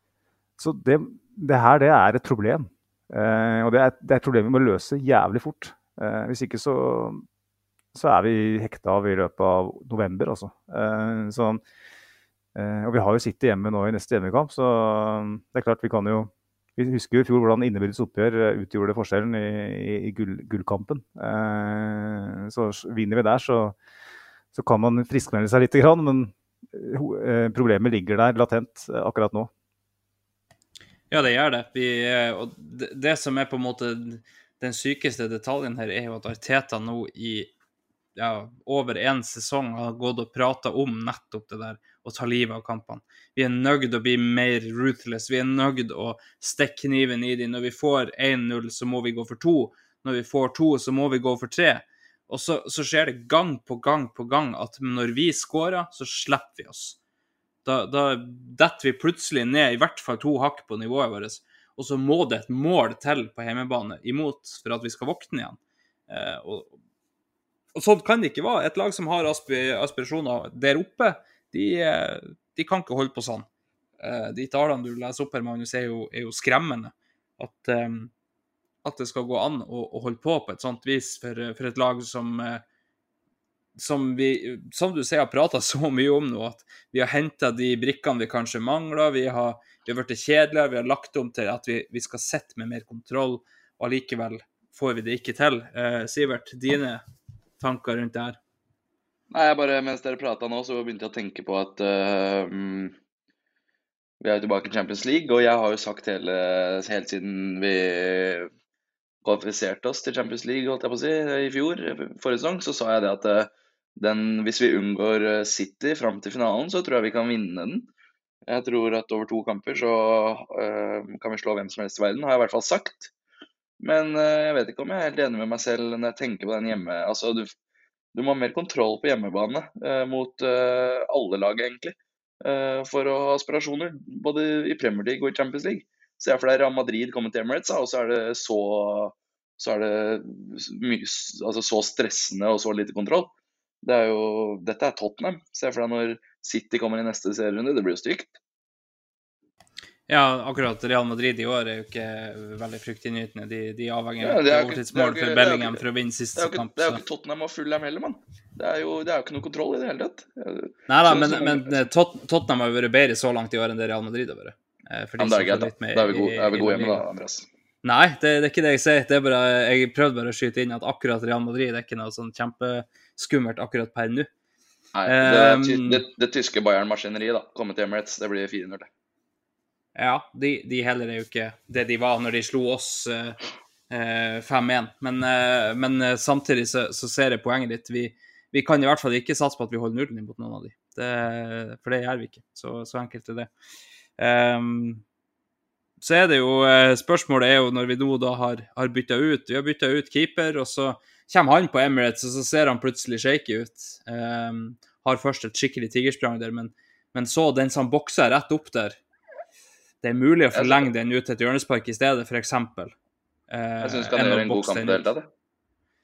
Så det, det her det er et problem. Eh, og det er, det er et problem vi må løse jævlig fort. Eh, hvis ikke så, så er vi hekta av i løpet av november, altså. Eh, så, eh, og vi har jo sittet hjemme nå i neste hjemmekamp, så det er klart vi kan jo Vi husker jo i fjor hvordan innebyrdes oppgjør eh, utgjorde forskjellen i, i, i gull, gullkampen. Så vinner vi der, så, så kan man friskmelde seg litt, men problemet ligger der latent akkurat nå. Ja, det gjør det. Vi, og det, det som er på en måte den sykeste detaljen her, er jo at Arteta nå i ja, over én sesong har gått og prata om nettopp det der å ta livet av kampene. Vi er nøyd å bli mer ruthless. Vi er nøyd å stikke kniven i dem. Når vi får 1-0, så må vi gå for to. Når vi får to, så må vi gå for tre. Og så, så skjer det gang på gang på gang at når vi scorer, så slipper vi oss. Da, da detter vi plutselig ned i hvert fall to hakk på nivået vårt. Og så må det et mål til på hjemmebane imot for at vi skal våkne igjen. Eh, og, og sånn kan det ikke være. Et lag som har aspirasjoner der oppe, de, de kan ikke holde på sånn. Eh, de tallene du leser opp her, Magnus, er jo, er jo skremmende. At, eh, at det skal gå an å, å holde på på et sånt vis for, for et lag som eh, som vi, som du sier, har prata så mye om nå, at vi har henta de brikkene vi kanskje mangler. Vi har, vi har blitt kjedeligere, vi har lagt om til at vi, vi skal sitte med mer kontroll, og allikevel får vi det ikke til. Eh, Sivert, dine tanker rundt det her? Nei, jeg bare, Mens dere prata nå, så begynte jeg å tenke på at mm, vi er tilbake i Champions League, og jeg har jo sagt hele, helt siden vi kvalifiserte oss til Champions League holdt jeg på å si, i fjor, forrige sesong, så sa jeg det at eh, den, hvis vi unngår eh, City fram til finalen, så tror jeg vi kan vinne den. Jeg tror at over to kamper så uh, kan vi slå hvem som helst i verden, har jeg i hvert fall sagt. Men eh, jeg vet ikke om jeg er helt enig med meg selv når jeg tenker på den hjemme... Altså, du, du må ha mer kontroll på hjemmebane eh, mot eh, alle lag, egentlig. eh, for å ha aspirasjoner, både i Premier League og i Champions League. Se for deg Real Madrid kommer til Emirates, og så er det så, så, er det altså så stressende og så lite kontroll. Det er jo, dette er Tottenham. Se for deg når City kommer i neste serierunde. Det blir jo stygt. Ja, akkurat Real Madrid i år er jo ikke veldig fryktinngytende. De, de avhenger Ja, av det ikke- overtidsmål det er for det Bellingham for å vinne siste kamp. det er jo ikke Tottenham og Fulham heller, mann. Det er jo, det er ikke noe kontroll i det hele tatt. Nei da, men, men eh, Tottenham har jo vært bedre så langt i år enn det Real Madrid har vært. Eh, for de det da er er vi gode, er vi gode hjemme, da, Andreas. Nei, det, det er ikke det jeg sier. Det er bare, jeg prøvde bare å skyte inn at akkurat Real Madrid er ikke noe sånn kjempeskummelt akkurat per nå. Nei, det, Um, det, det tyske Bayern-maskineriet, da. Komme til Emirates, det blir 4-0. det. Ja, de, de heller er jo ikke det de var når de slo oss eh, eh, 5-1. Men, eh, men eh, samtidig så, så ser jeg poenget ditt. Vi, vi kan i hvert fall ikke satse på at vi holder nullen imot noen av de. Det, for det gjør vi ikke. Så, så enkelt er det. Um, så er det jo eh, Spørsmålet er jo når vi nå da har, har bytta ut Vi har bytta ut keeper, og så kommer han på Emirates, og så ser han plutselig shaky ut. Um, har først et skikkelig tigersprang der, men, men så den som bokser rett opp der det er mulig å forlenge den ut til et hjørnespark i stedet, f.eks. Jeg syns han gjør en god kamp i det hele tatt.